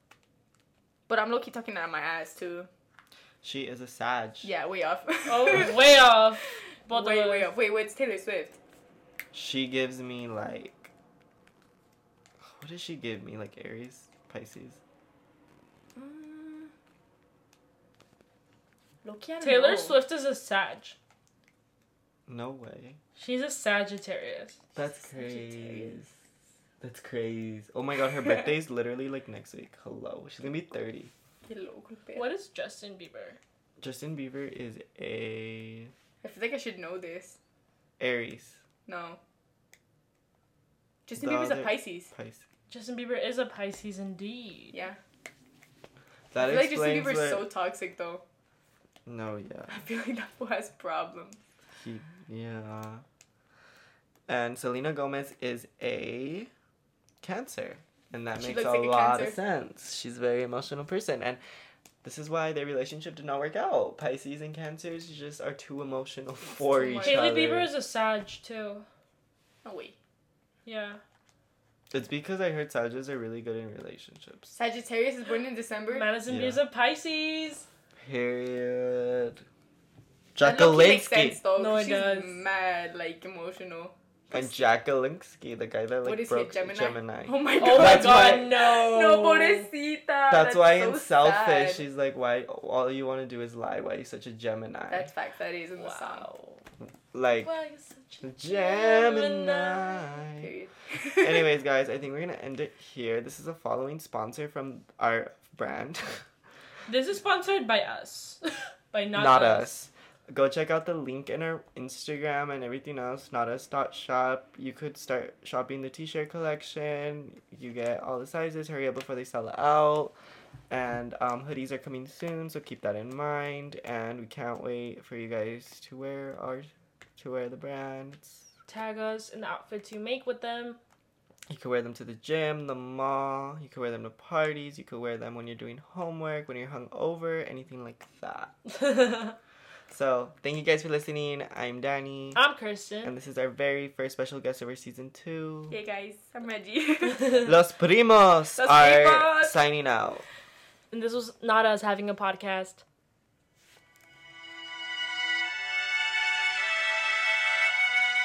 But I'm low-key talking out of my ass too. She is a Sag. Yeah, way off. oh, way off. Both Way, of way us. off. Wait, wait, it's Taylor Swift. She gives me like. What does she give me? Like Aries, Pisces. Uh, Mm. Low-key, I don't Taylor know. Swift is a Sag. No way. She's a Sagittarius. That's crazy. Sagittarius. That's crazy. Oh my god, her birthday's literally like next week. Hello. She's gonna be 30. Hello, compare. What is Justin Bieber? Justin Bieber is a I feel like I should know this. Aries. No. Justin The Bieber's a other- Pisces. Pisces. Justin Bieber is a Pisces indeed. Yeah. That I feel like Justin explains Bieber's what... so toxic though. No, yeah. I feel like that boy has problems. He... Yeah. And Selena Gomez is a Cancer. And that She makes looks a like a lot of Cancer. sense. She's a very emotional person. And this is why their relationship did not work out. Pisces and Cancers just are too emotional for too each much. Haley other. Bieber is a Sag too. No way. Yeah. It's because I heard Sages are really good in relationships. Sagittarius is born in December. Madison Yeah. Beer's a Pisces. Period. That low-key makes sense Jackalinsky. though. No, 'cause it she's does. mad, like emotional. And Jackalinsky, the guy that like what is broke it, Gemini. Gemini? Oh my god. Oh my That's god, why- no. No, pobrecita. That's, That's, why so in Selfish, sad. she's like, why all you want to do is lie. Why are you such a Gemini? That's fact. That is in the song. Wow. like, Why you such a Gemini. Period. Anyways, guys, I think we're going to end it here. This is a following sponsor from our brand, This is sponsored by us. by not, Not, us. Go check out the link in our Instagram and everything else, notus.shop. You could start shopping the t shirt collection. You get all the sizes. Hurry up before they sell out. And um, hoodies are coming soon, so keep that in mind. And we can't wait for you guys to wear our to wear the brands. Tag us in the outfits you make with them. You could wear them to the gym, the mall. You could wear them to parties. You could wear them when you're doing homework, when you're hungover, anything like that. I'm So thank you guys for listening. I'm Danny. Kirsten. And this is our very first special guest over season two. Hey guys, I'm Reggie. Los Primos Los are Primos. signing out. and this was not us having a podcast.